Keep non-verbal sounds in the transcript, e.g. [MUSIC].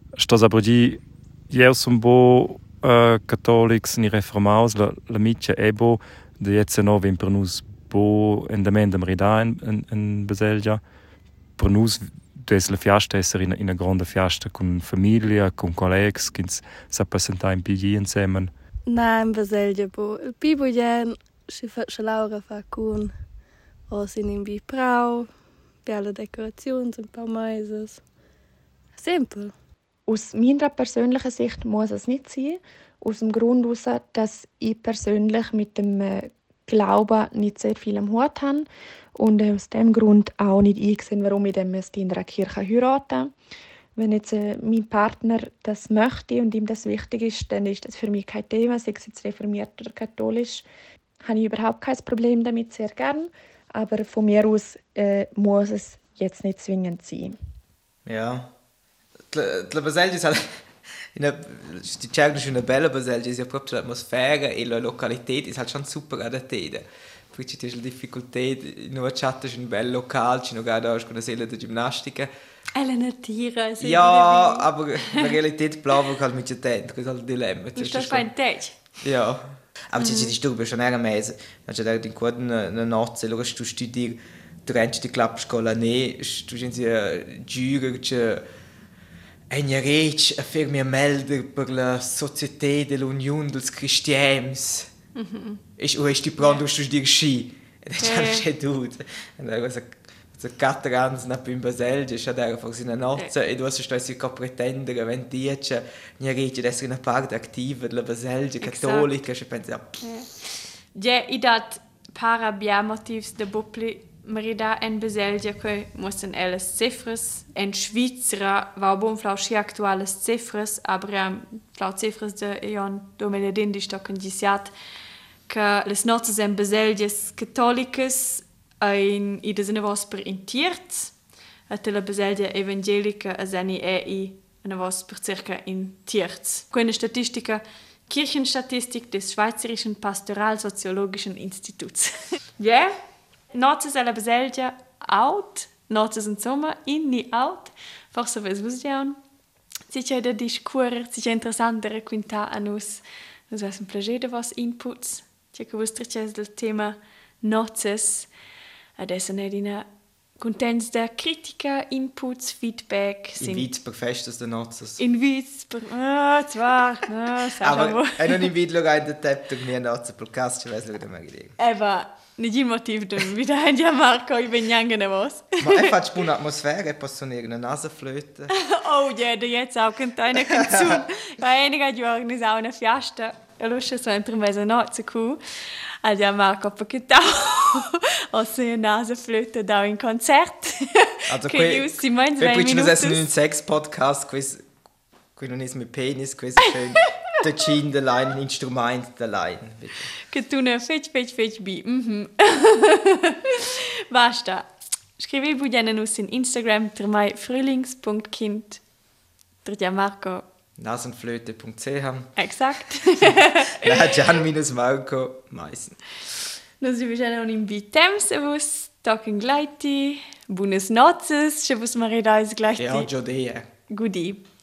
Stos aber di, io son bo uh, catòlics ni reformaus la, la mitja ebo de jetzt no vin per nus bo endament am rida in, in, in Beselgia per nus des la fiasta esser in, in a grande fiasta con famiglia, con collegs, kins sa passenta in pigi insieme. Na, in Beselgia bo. Il pibo jen, si fa se Laura fa con o sin in bi prau, belle decorazioni, un paar meises. Simpel. Aus meiner persönlichen Sicht muss es nicht sein. Aus dem Grund heraus, dass ich persönlich mit dem äh, Glauben nicht sehr viel am Hut habe und aus dem Grund auch nicht eingesehen, warum ich dann in einer Kirche heiraten Wenn jetzt äh, mein Partner das möchte und ihm das wichtig ist, dann ist das für mich kein Thema, sei es jetzt reformiert oder katholisch, habe ich überhaupt kein Problem damit, sehr gern. Aber von mir aus äh, muss es jetzt nicht zwingend sein. Ja, la Baselgia sa in sti cercano una bella Baselgia sia proprio l'atmosfera e la località è halt schon super adattata poi c'è la difficoltà in una chat c'è un bel locale c'è una con una sala di ginnastica Elena Tira ja aber [LAUGHS] la Realität bleibt halt mit der das ist halt Dilemma. Du stehst bei Tag ja. Aber c'è di stube schon era mese ma c'è da in quad una nozze allora tu studi durante die Klappscola ne tu c'è giuro c'è Enya rec a fer mia melder per la società dell'Unione dels Cristians. Mm -hmm. E o esti pronto a dir sci. E da c'è c'è tutto. E da cosa so anni na più in Baselgia, c'è da forse una nozza e tu stai si co pretendere wenn dice nia rec ad essere una parte attiva della Baselgia cattolica, e pensa. Ja, i dat para bia motivs de bupli Merida en beselja que mussen elles cifras en Schweizer war bon flau schi aktuelles cifras aber flau cifras de Ion domeledin di stocken disiat que les notas en beseljas catoliques in i des vos per intiert et la beselja evangelica as ani e i en vos per circa intiert. Quelle statistica Kirchenstatistik des Schweizerischen Pastoralsoziologischen Instituts. [LAUGHS] Yeah? Notas ela beselja out, notas in sommer inni out, forse ves vusian. Sicher der discurs, sicher interessantere quinta a nus. Nus es un plager de vos inputs. Tia che vostre c'è del tema notas. Adesso ne dina contents der Kritiker, Inputs, Feedback. In Witz per Fest des Nazis. In Witz, per, ah, zwar, sag Aber aber. wenn du im Video in den Tab, du mir Nazi Podcast, ich weiß nicht, wie ich Eva, nicht immer tief drin, wie der ja Marco, ich bin jange nervös. Ma è fatto buona atmosfera, e posso dire una Nasenflöte. [LAUGHS] Oh, ja, der jetzt auch könnte einer Konsum. [LAUGHS] Bei einigen Jahren ist auch eine Fiesta. So ein Trümmer not so cool. Also ja, Marco, perché auch [LAUGHS] aus der Nasenflöte da in Konzert. [LAUGHS] Also che qui, io si mangia qui dai poi ci sono minuti. un sex podcast, qui, qui non è mit Penis, qui schön [LAUGHS] der Chin, der Line, Instrument, der Line. bitte. Che tu ne feci, feci, feci, bi. Mhm. Basta. Scrivi bugliane nus in Instagram per mai frühlings.kind. Ja Marco. Nasenflöte.ch Exakt. [LAUGHS] Nein, Gian minus Marco, Meissen. Nus vi viene un invitem se vos tocken gleiti. Buenas noches, se vos mare da is gleiti. Ja, già die. Gudi.